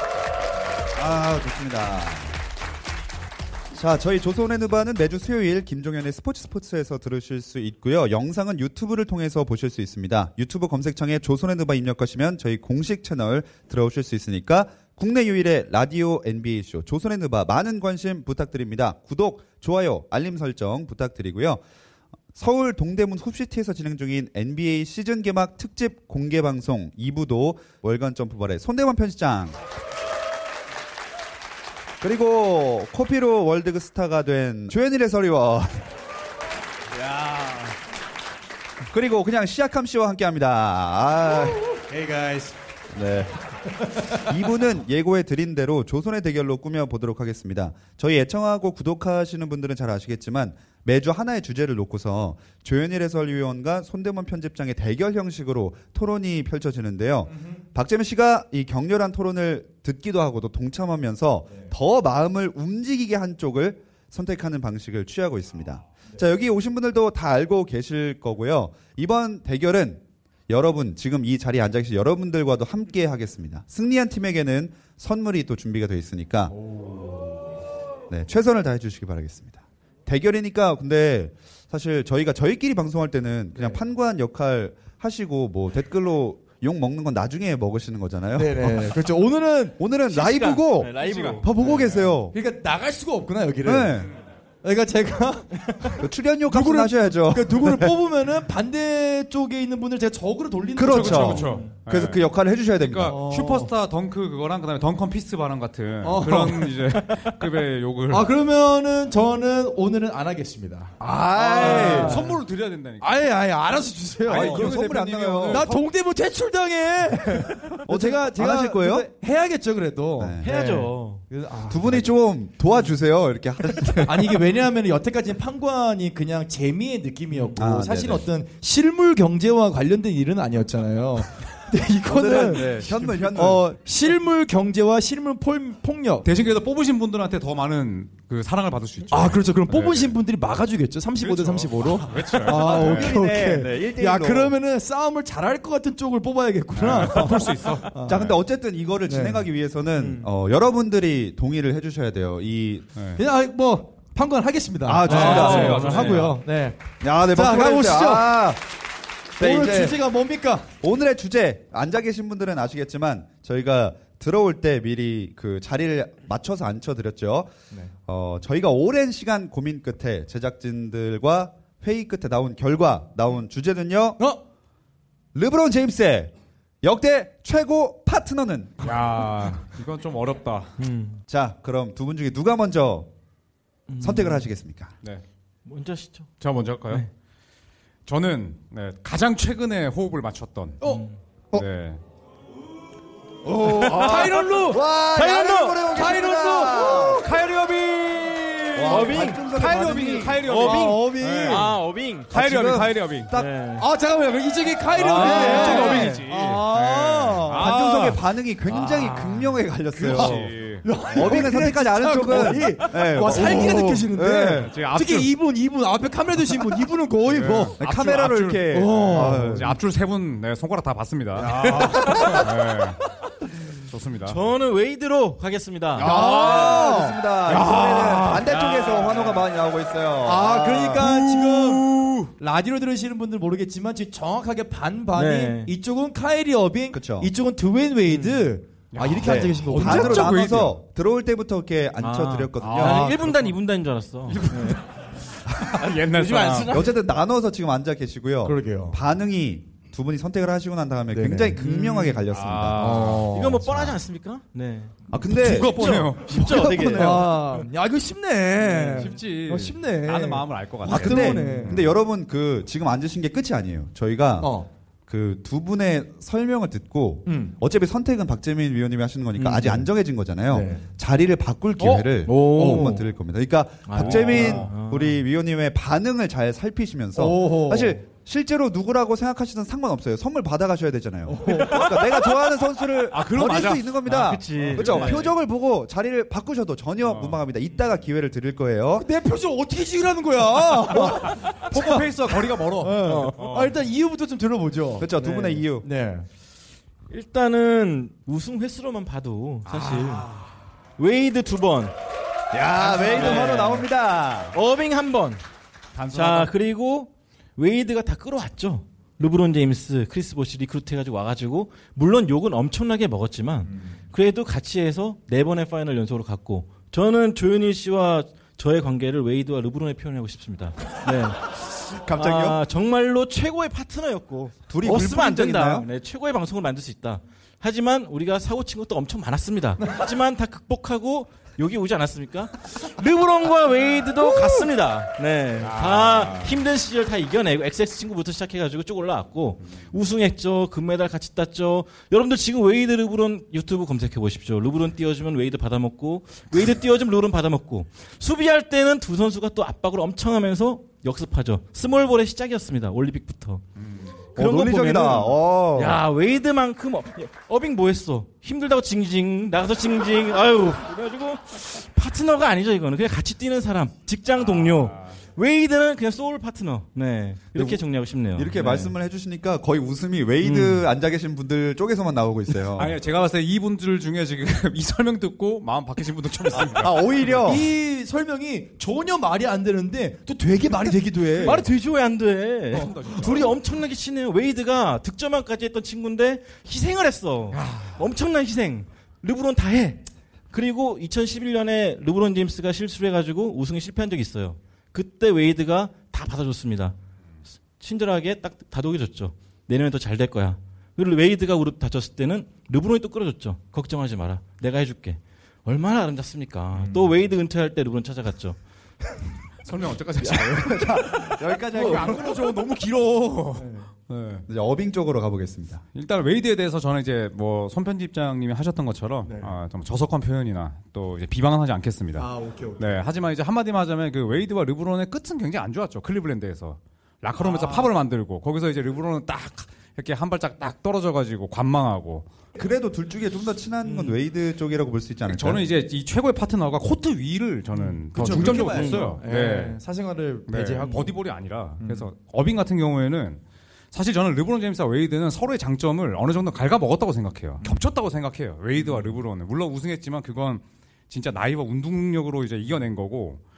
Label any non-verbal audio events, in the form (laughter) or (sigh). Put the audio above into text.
아 좋습니다. 자, 저희 조선의 누바는 매주 수요일 김종현의 스포츠 스포츠에서 들으실 수 있고요. 영상은 유튜브를 통해서 보실 수 있습니다. 유튜브 검색창에 조선의 누바 입력하시면 저희 공식 채널 들어오실 수 있으니까 국내 유일의 라디오 NBA 쇼 조선의 누바 많은 관심 부탁드립니다. 구독, 좋아요, 알림 설정 부탁드리고요. 서울 동대문 홉시티에서 진행 중인 NBA 시즌 개막 특집 공개 방송 2부도 월간 점프발의 손대만 편집장 그리고 코피로 월드그 스타가 된 조현일의 서리원. 그리고 그냥 시약함 씨와 함께합니다. 아, Hey guys. 네. (laughs) 이분은 예고해 드린 대로 조선의 대결로 꾸며 보도록 하겠습니다. 저희 애청하고 구독하시는 분들은 잘 아시겠지만 매주 하나의 주제를 놓고서 조현일 해설위원과 손대문 편집장의 대결 형식으로 토론이 펼쳐지는데요. 박재민 씨가 이 격렬한 토론을 듣기도 하고도 동참하면서 더 마음을 움직이게 한 쪽을 선택하는 방식을 취하고 있습니다. 자, 여기 오신 분들도 다 알고 계실 거고요. 이번 대결은 여러분 지금 이 자리에 앉아 계신 여러분들과도 함께 하겠습니다. 승리한 팀에게는 선물이 또 준비가 되어 있으니까 네, 최선을 다해 주시기 바라겠습니다. 대결이니까 근데 사실 저희가 저희끼리 방송할 때는 그냥 네. 판관 역할 하시고 뭐 댓글로 욕 먹는 건 나중에 먹으시는 거잖아요. 네네. 그렇죠. 오늘은 (laughs) 오늘은 실시간. 라이브고 네, 라이브로. 다 보고 계세요. 그러니까 나갈 수가 없구나 여기를. 네. 그러니까 제가 (laughs) 그 출연료 값을 하셔야죠. 그러니까 누구를 뽑으면은 반대쪽에 있는 분을 제가 적으로 돌리는 그렇죠. 거죠. 그렇죠. 그래서 그 역할을 해주셔야 됩니다. 그러니까 어. 슈퍼스타 덩크 그거랑 그다음에 덩컨 피스 바람 같은 어. 네. 그런 이제 급의 욕을 아 그러면은 저는 오늘은 안 하겠습니다. 아, 아이. 선물로 드려야 된다니까. 아예 아예 알아서 주세요. 네. 아니, 어, 그럼 이현우 선물 안 대표님이 나가요. 오늘 나 동대문 퇴출당해. 어 제가 제가 하실 거예요? 근데 해야겠죠 그래도. 네. 해야죠. 아, 두 분이 좀 도와주세요. 이렇게 (laughs) 하 아니 이게 왜냐하면 여태까지는 판관이 그냥 재미의 느낌이었고 아, 사실 네네. 어떤 실물 경제와 관련된 일은 아니었잖아요. 근데 이거는 네, 현물 현물. 어, 실물 경제와 실물 폴- 폭력. 대신 그래도 뽑으신 분들한테 더 많은 그 사랑을 받을 수 있죠. 아, 그렇죠. 그럼 네, 뽑으신 분들이 막아주겠죠. 35대 35로. 그렇죠. 아, 오케이, 오케이. 야, 그러면은 싸움을 잘할 것 같은 쪽을 뽑아야겠구나. 볼 수 있어. 자, 근데 어쨌든 이거를 네. 진행하기 음. 위해서는 어, 여러분들이 동의를 해주셔야 돼요. 이 네. 그냥 아이, 뭐 판관하겠습니다. 아, 좋습니다. 네, 네, 오늘 좋습니다. 하고요. 네. 야, 네, 자, 박수 가보시죠. 보내주세요. 아. 네, 오늘 이제 주제가 뭡니까? 오늘의 주제 앉아 계신 분들은 아시겠지만 저희가 들어올 때 미리 그 자리를 맞춰서 앉혀드렸죠. 어, 저희가 오랜 시간 고민 끝에 제작진들과 회의 끝에 나온 결과 나온 주제는요. 어? 르브론 제임스의 역대 최고 파트너는 야, 이건 좀 어렵다. 자, 그럼 두 분 중에 누가 먼저 선택을 하시겠습니까? 네. 먼저 하시죠. 네. 제가 먼저 할까요? 저는 네, 가장 최근에 호흡을 맞췄던 어? 어? 네. 타이런 루! 와, 타이런도! 타이런도! 카이리 어빙! 와, 발등석에 카이리 반응이- 어빙! 카이리 어, 어빙! 어빙. 네. 아, 어빙. 카이리 어빙! 지금- 카이리 어빙! 딱 네. 아, 잠깐만요. 이쪽이 네, 카이런 아, 루인데. 이쪽이 어빙이지. 아. 반준석의 반응이 굉장히 극명하게 갈렸어요. 그렇지. (laughs) 어빙을 선택하지 않은 쪽은 거의 예, 와 오, 살기가 예. 느껴지는데 지금 앞줄- 특히 이분 이분 앞에 카메라 드신 분 이분은 거의 뭐 네, 앞줄, 카메라로 앞줄. 어, 이렇게 오. 아유. 이제 앞줄 세 분 네, 손가락 다 봤습니다. 네. 좋습니다. 저는 웨이드로 가겠습니다. 아, 좋습니다. 이번에는 반대쪽에서 환호가 많이 나오고 있어요. 아, 그러니까 지금 라디오 들으시는 분들 모르겠지만 지금 정확하게 반반이 네. 이쪽은 카이리 어빙, 그쵸. 네. 이쪽은 드웨인 웨이드. 아 이렇게 앉아 계신 거구나. 반으로 언제적 나눠서 들어올 때부터 이렇게 앉혀드렸거든요. 나는 1분단, 2분단인 줄 알았어. 아, 옛날 요즘 안 사람. 쓰나? 어쨌든 나눠서 지금 앉아 계시고요. 그러게요. 반응이 두 분이 선택을 하시고 난 다음에 네네. 굉장히 극명하게 아. 갈렸습니다. 어. 이거 뭐 뻔하지 않습니까? 네. 아 근데 누가 보네요. 쉽죠, 되게. 아, 야 이거 쉽네. 쉽지. 어, 쉽네. 나는 마음을 알 것 같아. 아, 근데, 뜨거우네. 근데 여러분 그 지금 앉으신 게 끝이 아니에요. 저희가 어. 그 두 분의 설명을 듣고 음. 어차피 선택은 박재민 위원님이 하시는 거니까 음, 아직 네. 안 정해진 거잖아요. 네. 자리를 바꿀 기회를 오. 한번 드릴 겁니다. 그러니까 아. 박재민 아. 우리 위원님의 반응을 잘 살피시면서 오호. 사실 실제로 누구라고 생각하시든 상관없어요. 선물 받아가셔야 되잖아요. 그러니까 내가 좋아하는 선수를 아, 그럼 버릴 맞아. 수 있는 겁니다. 아, 그치. 그렇죠. 그치. 표정을 보고 자리를 바꾸셔도 전혀 무방합니다. 이따가 기회를 드릴 거예요. 내 표정 어떻게 지으라는 거야? 포커페이스와 거리가 멀어. 어. 아, 일단 이유부터 좀 들어보죠. 그렇죠. 두 네. 분의 이유. 네. 일단은 우승 횟수로만 봐도 사실 웨이드 두 번, 야, 메이드 아, 네. 바로 나옵니다. 어빙 한 번. 자 단순하다. 그리고 웨이드가 다 끌어왔죠. 르브론 제임스, 크리스 보시 리크루트해가지고 와가지고 물론 욕은 엄청나게 먹었지만 음. 그래도 같이 해서 네 번의 파이널 연속으로 갔고 저는 조현일 씨와 저의 관계를 웨이드와 르브론에 표현하고 싶습니다. (laughs) 네. 갑자기요? 아, 정말로 최고의 파트너였고 둘이 없으면 불법인 안적 된다. 있나요? 네, 최고의 방송을 만들 수 있다. 하지만 우리가 사고 친 것도 엄청 많았습니다. 하지만 다 극복하고 여기 오지 않았습니까? 르브론과 웨이드도 갔습니다. 네, 아. 다 힘든 시절 다 이겨내고 XX 친구부터 시작해가지고 쭉 올라왔고 우승했죠, 금메달 같이 땄죠. 여러분들 지금 웨이드 르브론 유튜브 검색해 보십시오. 르브론 띄워주면 웨이드 받아먹고 웨이드 띄워주면 르브론 받아먹고 수비할 때는 두 선수가 또 압박을 엄청 하면서 역습하죠. 스몰볼의 시작이었습니다. 올림픽부터. 어, 논리적이다. 보면은 어. 야 웨이드만큼 어, 어빙 뭐했어? 힘들다고 징징 나가서 징징 아유 그래가지고 파트너가 아니죠 이거는 그냥 같이 뛰는 사람 직장 동료 아. 아. 웨이드는 그냥 소울 파트너 네 이렇게 정리하고 싶네요 뭐 이렇게 네. 말씀을 해주시니까 거의 웃음이 웨이드 앉아 계신 분들 쪽에서만 나오고 있어요. (laughs) 아니요, 제가 봤을 때 이분들 중에 지금 (laughs) 이 설명 듣고 마음 바뀌신 분들 좀 있습니다. 아, 어. 오히려 이 설명이 전혀 말이 안 되는데 또 되게 말이 되기도 해. 네. 말이 되죠 왜 안돼 어. 네. 둘이 엄청나게 친해요 웨이드가 득점왕까지 했던 친구인데 희생을 했어 엄청난 희생 르브론 다해 그리고 2011년에 르브론 제임스가 실수를 해가지고 우승에 실패한 적이 있어요 그때 웨이드가 다 받아줬습니다 친절하게 딱 다독여줬죠 내년에 더 잘 될 거야 그리고 웨이드가 무릎 다쳤을 때는 르브론이 또 끌어줬죠 걱정하지 마라 내가 해줄게 얼마나 아름답습니까 또 웨이드 은퇴할 때 르브론 찾아갔죠 설명 어쩌까지 하시나요? (laughs) 어, 여기까지 할게요. 안 그러죠. 너무 길어. 네. 이제 어빙 쪽으로 가보겠습니다. 일단 웨이드에 대해서 저는 이제 뭐 손편집장님이 하셨던 것처럼 아, 좀 저속한 표현이나 또 이제 비방은 하지 않겠습니다. 아, 오케이, 오케이. 네, 하지만 이제 한마디만 하자면 그 웨이드와 르브론의 끝은 굉장히 안 좋았죠. 클리블랜드에서 라커룸에서 팝을 만들고 거기서 이제 르브론은 딱 이렇게 한 발짝 딱 떨어져가지고 관망하고 그래도 둘 중에 좀 더 친한 건 웨이드 쪽이라고 볼 수 있지 않을까요? 저는 이제 이 최고의 파트너가 코트 위를 저는 더 그쵸, 네. 어, 중점적으로 그렇게 봤어요. 봐야죠. 네. 예, 사생활을 네, 배제하고 버디볼이 아니라 그래서 어빙 같은 경우에는 사실 저는 르브론 제임스와 웨이드는 서로의 장점을 어느 정도 갉아먹었다고 생각해요. 겹쳤다고 생각해요. 웨이드와 르브론은 물론 우승했지만 그건 진짜 나이와 운동 능력으로 이제 이겨낸 거고